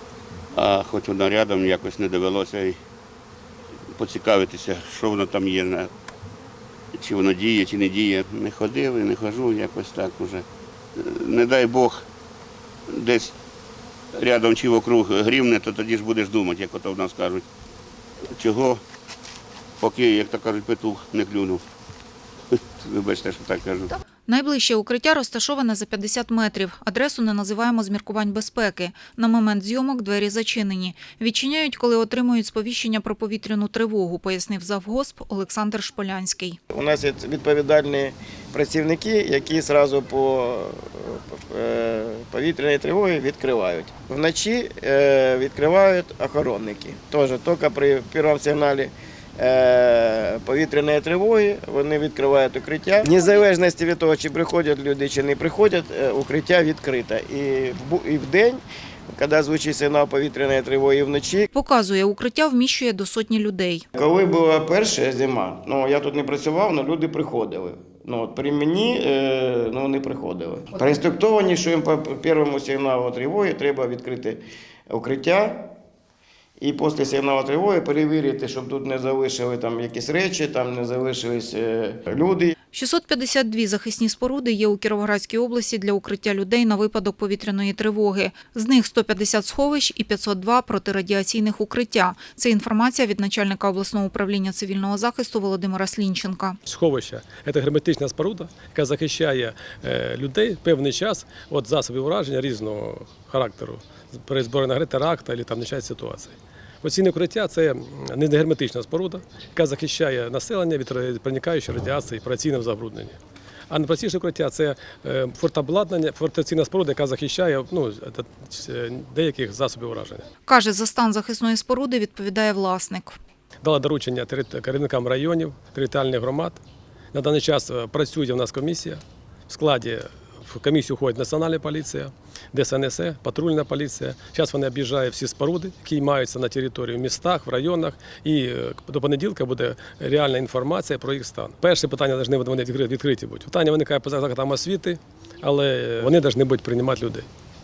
а хоч воно рядом якось не довелося поцікавитися, що воно там є, чи воно діє, чи не діє. Не ходив і не хожу, якось так уже. Не дай Бог, десь рядом чи вокруг грівне, то тоді ж будеш думати, як ото в нас кажуть. Чого, поки, як то кажуть, петух не клюнув. Вибачте, що так кажу. Найближче укриття розташоване за 50 метрів. Адресу не називаємо з міркувань безпеки. На момент зйомок двері зачинені. Відчиняють, коли отримують сповіщення про повітряну тривогу, пояснив завгосп Олександр Шполянський. У нас є відповідальні працівники, які одразу по е, повітряній тривогі відкривають. Вночі е, відкривають охоронники. Теж тільки при першому сигналі повітряної тривоги вони відкривають укриття. В незалежності від того, чи приходять люди, чи не приходять, е, укриття відкрите. І в і в день, коли звучить сигнал повітряної тривоги, вночі Показує, укриття вміщує до сотні людей. коли була перша зима, ну я тут не працював, але люди приходили. Ну, от при мені е, ну, не приходили. Проінструктовані, що їм по першому сигналу тривоги треба відкрити укриття. І після сигналу тривоги перевірити, щоб тут не залишили там якісь речі, там не залишились е, люди. 652 захисні споруди є у Кіровоградській області для укриття людей на випадок повітряної тривоги. З них 150 сховищ і 502 протирадіаційних укриття. Це інформація від начальника обласного управління цивільного захисту Володимира Слінченка. Сховище це герметична споруда, яка захищає е, людей певний час від засобів ураження різного характеру при зборі на гри теракта або там ситуації. Оцінне укриття це не герметична споруда, яка захищає населення від проникаючої радіації при раційному забрудненні. А найпростіше укриття це е, фортобладнання, фортаційна споруда, яка захищає ну, е, деяких засобів ураження. Каже, за стан захисної споруди відповідає власник. Дала доручення керівникам районів, територіальних громад. На даний час е, працює у нас комісія. В складі в комісію входить Національна поліція, ДСНС, патрульна поліція. Зараз вони об'їжджають всі споруди, які маються на території в містах, в районах. І е, до понеділка буде реальна інформація про їх стан. Перше питання повинні вони відкри- відкриті бути. Питання виникає по закладам освіти, але вони повинні бути приймати людей.